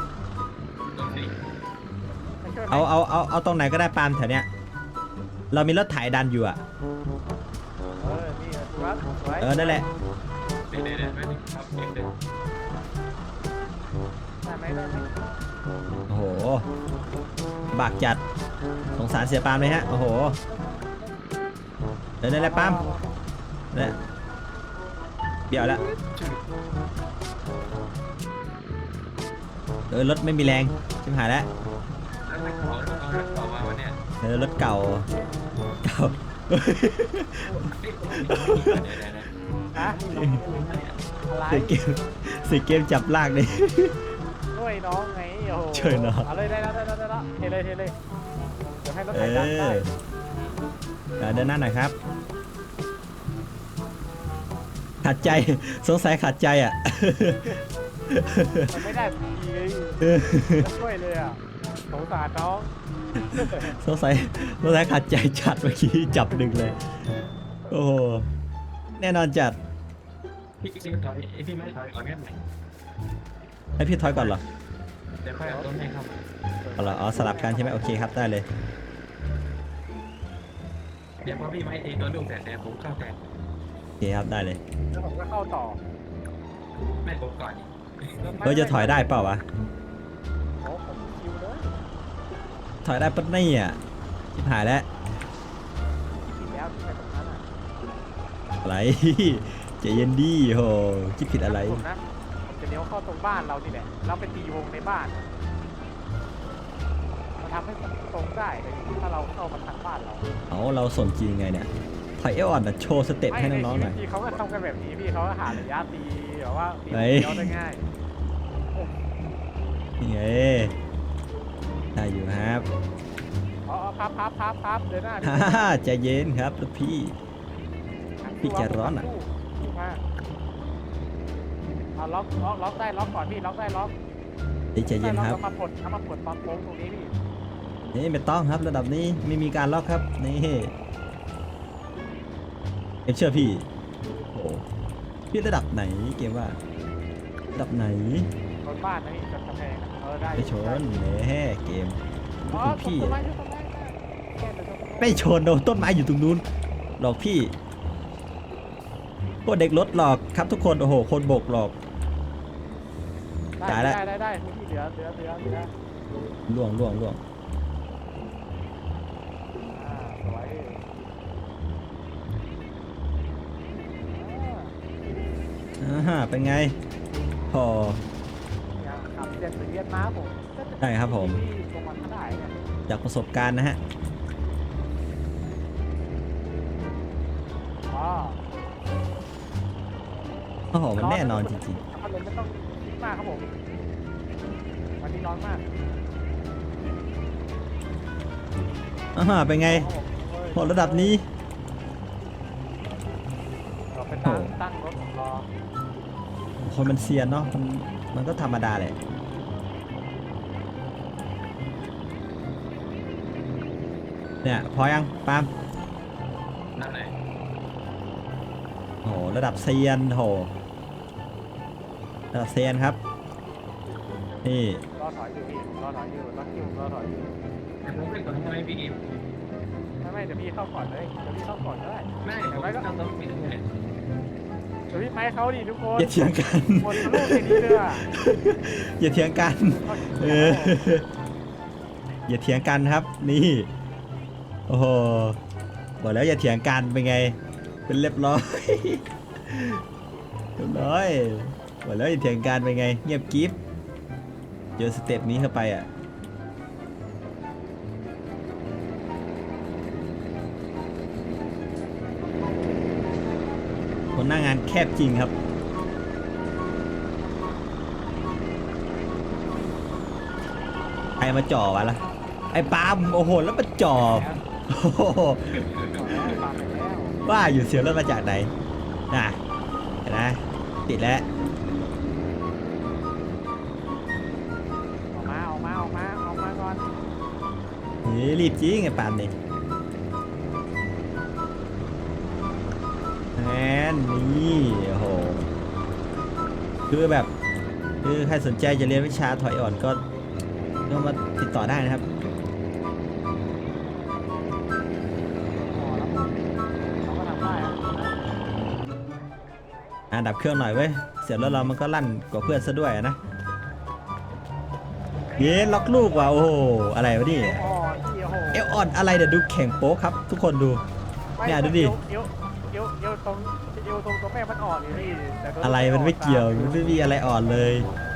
ตรงนี้ไม่ช่วยไหมเอาเอาเอาเอาตรงไหนก็ได้ปาล์มแถวเนี้ยเรามีรถไถดันอยู่อะเออนี่ครับสวยเออนั่นแหละเดี๋ยวเดี๋ยวเดี๋ยวไม่ได้ครับเดี๋ยวเดี๋ยวได้ไหมได้ไหมโอ้โหบากจัด สงสารเสียปาล์มเลยฮะ โอ้โหเออนั่นแหละปาล์มนั่นแหละเบี้ยวแล้วเออรถไม่มีแรงชิบหายแล้วแล้วไม่ขอเอารถต่อมาวันเนี้ยเออรถเก่าเก่าเดี๋ยวเดี๋ยวเดี๋ยวฮะอะไรสีเกมสีเกมจับลากเลยช่วยน้องไงโอ้โหช่วยน้องเอาเลยได้แล้วได้แล้วได้แล้วเทเลยเทเลยเดี๋ ยวให้รถเอไถดันได้ออะเดินหน้าหน่อยครับ ขัดใจ สงสัยขัดใจอะ มันไม่ได้ทีเลยเออช่วยเลยอะสงสารน้องสงสัยสงสัยขัดใจจัดเมื่อกี้จับดึงเลย โอ้โห แน่นอนจัด พี่พี่ถอยไอพี่ไม่ถอยก่อนงั้นไหนให้พี่ถอยก่อนเหรอเดี๋ยวค่อยเอารถให้เข้าเอาเหรออ๋อสลับกันใช่ไหมโอเคครับได้เลย เดี๋ยวพอพี่ไม่เองโดนลูกแต่แต่ผมเข้าแต่โอเคครับได้เลยแล้วผมก็เข้าต่อไม่ผมก่อนเออจะถอยได้เปล่าวะ โอ้ผมคิวเลยถอยได้ปะเนี่ยชิบหายแล้วผิดแล้วที่ไปตรงนั้นอะอะไร ใจเย็นดีโหคิดผิดอะไร ผมนะผมจะเลี้ยวเข้าตรงบ้านเรานี่แหละ เราไปตีวงในบ้านมัน ทำให้ผมตรงได้เลยถ้าเราเข้ามาทางบ้านเราเอาเราสนจริงไงเนี่ยถอยเอวอ่อนนะโชว์สเต็ปให้น้องๆหน่อยไม่ในชีวิตจริงเขาก็ทำกันแบบนี้พี่เขาก็หาระยะตีแบบว่าตีเฮ้ยเลี้ยวได้ง่ายนี่ไงได้อยู่ครับอ๋อพับพับพับพับเดินหน้าฮ่าฮ่าใจเย็นครับลูกพี่ พี่ใจร้อนอะสู้มาเอาล็อกล็อกล็อกได้ล็อกก่อนพี่ล็อกได้ล็อกเฮ้ยใจเย็นครับได้ล็อกแล้วมาปลดเอามาปลดตอนโค้งตรงนี้พี่ นี่ไม่ต้องครับระดับนี้ไม่มีการล็อกครับนี่เกมเชื่อพี่โอ้พี่ระดับไหนเกมว่าระดับไหนชนบ้านนะพี่ชนกำแพงอะเออได้ไม่ชนแหมเกมอ๋อคุณชนพี่ต้นไม้ชนต้นไม้แค่แต่ชนต้นไม้ไม่ชนโดนต้นไม้อยู่ตรงนู้นหลอกพี่พวกเด็กรถหลอกครับทุกคนโอ้โหคนบกหลอกได้ตายแล้วได้ได้ได้พื้นที่เหลือเหลือเหลือเหลือล่วงล่วงล่วงาอ่าเป็นไงพอ ขับเรียนไปเรียนม้าผมก็จะได้ครับผม ที่ตรงมันก็ได้เนี่ยจากประสบการณ์นะฮะ อ๋อโอ้โห มันแน่นอนจริงพัดลมไม่ต้องคิดมากครับผม วันนี้ร้อนมากๆอ่าเป็นไงครับผมเฮ้ยพอระดับนี้ เราไปตั้งตั้งรถรอ คนมันเซียนเนาะมันมันก็ธรรมดาแหละเนี่ยพอยังปาล์มนั่นไหนโอ้โหระดับเซียนโหระดับเซียนครับ นี่รอถอยอยู่พี่รอถอยอยู่รอคิวรอถอยอยู่แต่ผมเป็นคนทำไมพี่ไม่ไม่เดี๋ยวพี่เข้าก่อนเลยเดี๋ยวพี่เข้าก่อนก็ได้ไม่ผมไม่ต้องต้องมีทั้งหม ดเดี๋ยวพี่ไม้เขาดิทุกคนอย่าเถียงกันหมดลูกในนี้เลยอะอย่าเถียงกันเขาเอออย่าเถียงกันครับนี่โอ้โหบอกแล้วอย่าเถียงกันเป็นไง เป็นเรียบร้อยเรียบร้อยบอกแล้วอย่าเถียงกันเป็นไง เงียบกิ๊บเจอสเต็ปนี้เข้าไปอะ นหน้างานแคบจริงครับ ใครมาจ่อวะล่ะ ไอ้ปาล์มโอ้โห แล้วมาจ่อโอ้โหตามไปแล้วว่าอยู่เสียงรถมาจากไหนน่ะเห็นไหมติดแล้วออกมาออกมาออกมาออกมาก่อนนี่รีบจริงไอ้ปาล์มนี่ แอนนี่โอ้โหคือแบบคือใครสนใจจะเรียนวิชาถอยอ่อนก็ก็มาติดต่อได้นะครับอ๋อแล้วเขาก็ทำได้อะอะดับเครื่องหน่อยเว้ย เสียงรถเรามันก็ลั่นกว่าเพื่อนซะด้วยอะนะ เย้ล็อกลูกว่ะโอ้โห อะไรวะนี่อ๋อที่โอ้โหเอวอ่อนอะไรเดี๋ยวดูแข่งโป๊กครับ ทุกคนดูเนี่ยดูดิ ตรงเอวตรงตัวแม่มันอ่อนอยู่นี่แต่ตัวอะไรมันไม่เกี่ยวมันไม่มีอะไรอ่อนเลย